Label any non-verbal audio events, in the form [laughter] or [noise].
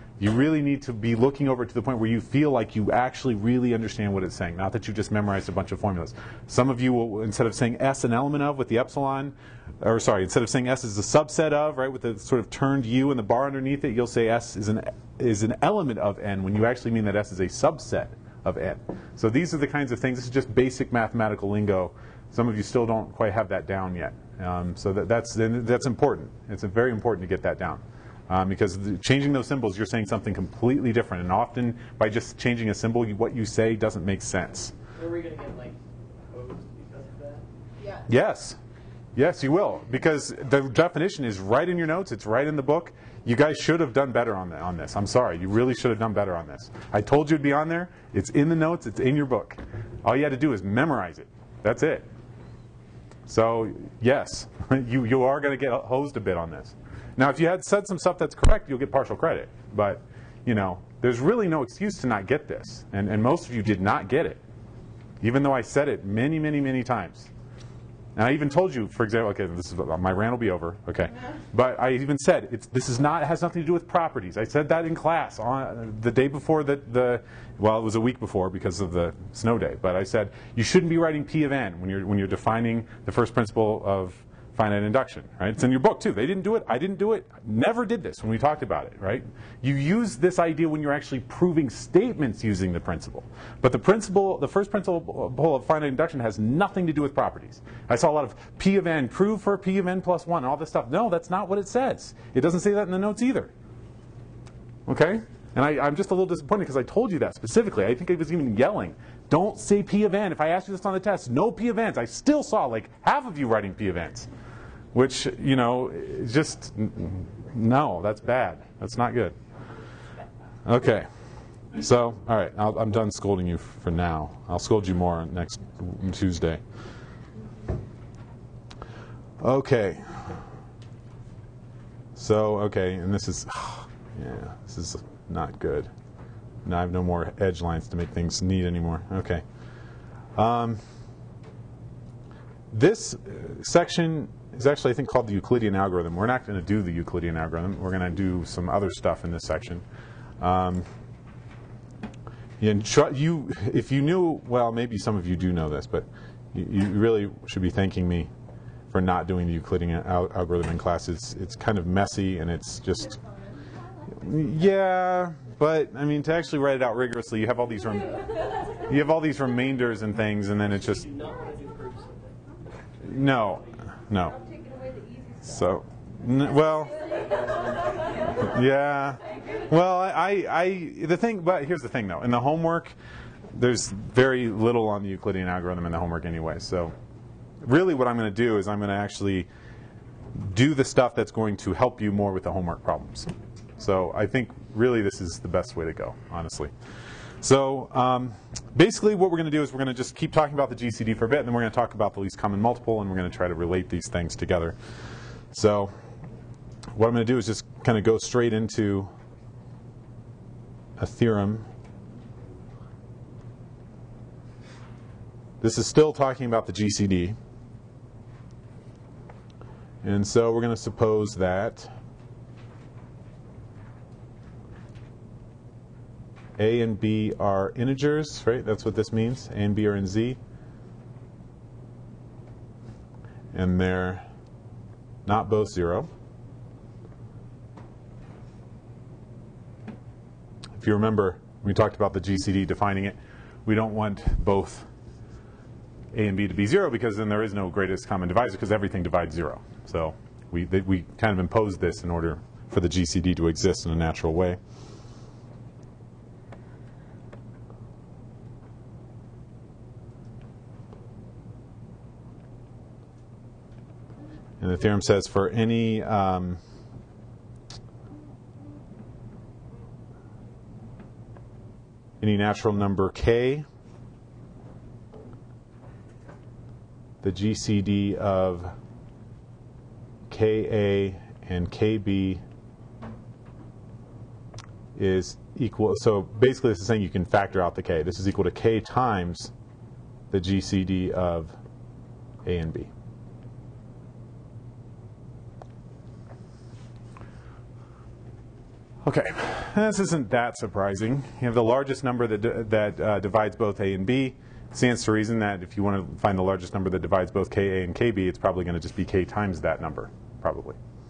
You really need to be looking over to the point where you feel like you actually really understand what it's saying, not that you just memorized a bunch of formulas. Some of you will, instead of saying S an element of with the epsilon, or sorry, instead of saying S is a subset of, right, with the sort of turned U and the bar underneath it, you'll say S is an is an element of N when you actually mean that S is a subset of N. So these are the kinds of things. This is just basic mathematical lingo. Some of you still don't quite have that down yet. Um, so that, that's that's important. It's very important to get that down. Um, because the, changing those symbols, you're saying something completely different. And often, by just changing a symbol, you, what you say doesn't make sense. Are we going to get like hosed because of that? Yeah. Yes. Yes, you will. Because the definition is right in your notes, it's right in the book. You guys should have done better on, the, on this. I'm sorry. You really should have done better on this. I told you it'd be on there. It's in the notes, it's in your book. All you had to do is memorize it. That's it. So, yes, [laughs] you, you are going to get hosed a bit on this. Now, if you had said some stuff that's correct, you'll get partial credit. But, you know, there's really no excuse to not get this. And, and most of you did not get it, even though I said it many, many, many times. And I even told you, for example, okay, this is my rant will be over, okay. But I even said it's, this is not has nothing to do with properties. I said that in class on the day before the, the well, it was a week before because of the snow day. But I said you shouldn't be writing P of n when you're when you're defining the first principle of finite induction, right? It's in your book too. They didn't do it. I didn't do it. Never did this when we talked about it, right? You use this idea when you're actually proving statements using the principle. But the principle, the first principle of finite induction has nothing to do with properties. I saw a lot of P of n, prove for P of n plus one, and all this stuff. No, that's not what it says. It doesn't say that in the notes either. Okay? And I, I'm just a little disappointed because I told you that specifically. I think I was even yelling, don't say P of n. If I asked you this on the test, no P of n's. I still saw like half of you writing P of n's, which, you know, just, no, that's bad. That's not good. Okay. So, all right, I'll, I'm done scolding you for now. I'll scold you more next Tuesday. Okay. So, okay, and this is, [sighs] yeah, this is not good. Now I have no more edge lines to make things neat anymore. Okay. Um, this section is actually, I think, called the Euclidean algorithm. We're not going to do the Euclidean algorithm. We're going to do some other stuff in this section. Um, and you, if you knew, well, maybe some of you do know this, but you, you really should be thanking me for not doing the Euclidean al- algorithm in class. It's, it's kind of messy and it's just, yeah, but I mean, to actually write it out rigorously, you have all these, you have all these remainders and things, and then it's just, Do not want to do proofs. no, no. I'm taking away the easy stuff. So, n- well, yeah. Well, I, I, I, the thing, but here's the thing though. In the homework, there's very little on the Euclidean algorithm in the homework anyway. So, really what I'm going to do is I'm going to actually do the stuff that's going to help you more with the homework problems. So I think really this is the best way to go, honestly. So um, basically what we're going to do is we're going to just keep talking about the GCD for a bit, and then we're going to talk about the least common multiple, and we're going to try to relate these things together. So what I'm going to do is just kind of go straight into a theorem. This is still talking about the GCD. And so we're going to suppose that A and B are integers, right? That's what this means. A and B are in Z. And they're not both zero. If you remember, we talked about the GCD defining it. We don't want both A and B to be zero because then there is no greatest common divisor because everything divides zero. So we, they, we kind of imposed this in order for the GCD to exist in a natural way. And the theorem says for any um, any natural number k, the GCD of Ka and Kb is equal. So basically, this is saying you can factor out the k. This is equal to k times the GCD of A and B. Okay, this isn't that surprising. You have the largest number that, that uh, divides both A and B. It stands to reason that if you want to find the largest number that divides both Ka and Kb, it's probably going to just be K times that number, probably.